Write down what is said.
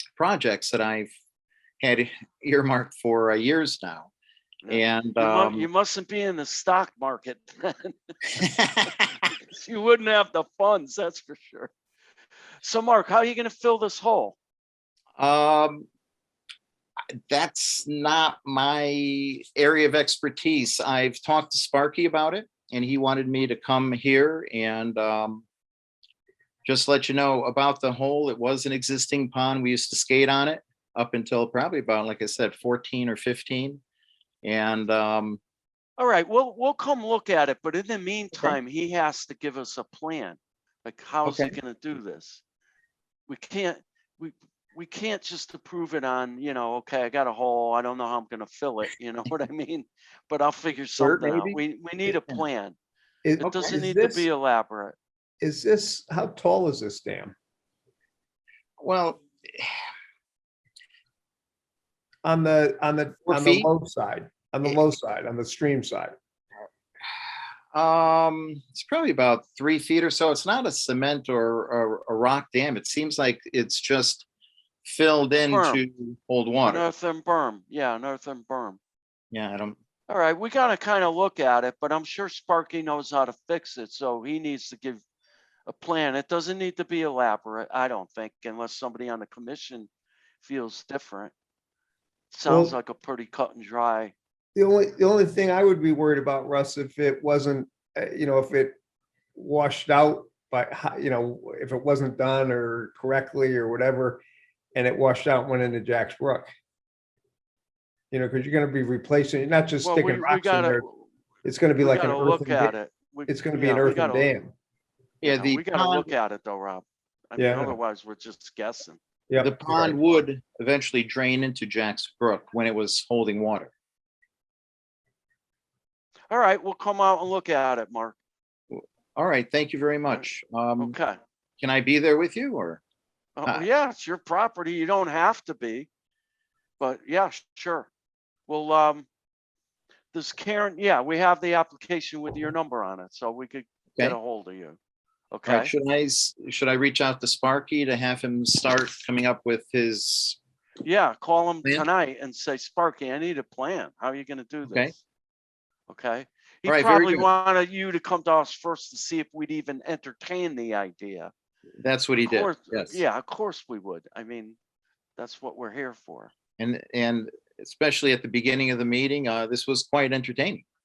projects that I've had earmarked for uh, years now. Yeah. And, You mu- um, You mustn't be in the stock market. You wouldn't have the funds, that's for sure. So Mark, how are you gonna fill this hole? um, that's not my area of expertise. I've talked to Sparky about it and he wanted me to come here and, um, just let you know about the hole. It was an existing pond. We used to skate on it up until probably about, like I said, fourteen or fifteen. And, um, All right, we'll, we'll come look at it, but in the meantime, he has to give us a plan. Like, how's he gonna do this? We can't, we, we can't just approve it on, you know, okay, I got a hole, I don't know how I'm gonna fill it, you know what I mean? But I'll figure something out. maybe? We, we need a Yeah. plan. Is, It doesn't is need to this- be elaborate. is this, how tall is this dam? well, On the, on the, Four on the feet? low side, on the It- low side, on the stream side. Um, it's probably about three feet or so. It's not a cement or, or a rock dam. It seems like it's just filled in Berm. to hold An water. earthen berm, yeah, an earthen berm. Yeah, I don't, All right, we gotta kind of look at it, but I'm sure Sparky knows how to fix it, so he needs to give a plan. It doesn't need to be elaborate, I don't think, unless somebody on the commission feels different. Sounds Well- like a pretty cut and dry. The only, the only thing I would be worried about, Russ, if it wasn't, uh, you know, if it washed out by, ho- you know, if it wasn't done or correctly or whatever, and it washed out, and went into Jack's Brook. You know, because you're gonna be replacing, not just Well, we, sticking we rocks in gotta, there. It's gonna we be like an gotta earthen, look at da- it. We- it's gonna be yeah, an we earthen gotta- dam. yeah, yeah, the We gotta pond, look at it though, Rob. I mean, Yeah. otherwise we're just guessing. Yeah. the pond would eventually drain into Jack's Brook when it was holding water. All right, we'll come out and look at it, Mark. All right, thank you very much. Mm. Um, Okay. can I be there with you or? Oh, Uh, yeah, it's your property. You don't have to be. But yeah, sh- sure. Well, um, this Karen, yeah, we have the application with your number on it, so we could get Okay. a hold of you. All right, Okay, uh, Should I, s- should I reach out to Sparky to have him start coming up with his, yeah, call him Plan? tonight and say, Sparky, I need a plan. How are you gonna do Okay. this? Okay, he All right, very probably good. wanted you to come to us first to see if we'd even entertain the idea. that's what he Of did. course- Yes. Yeah, of course we would. I mean, that's what we're here for. And, and especially at the beginning of the meeting, uh, this was quite entertaining.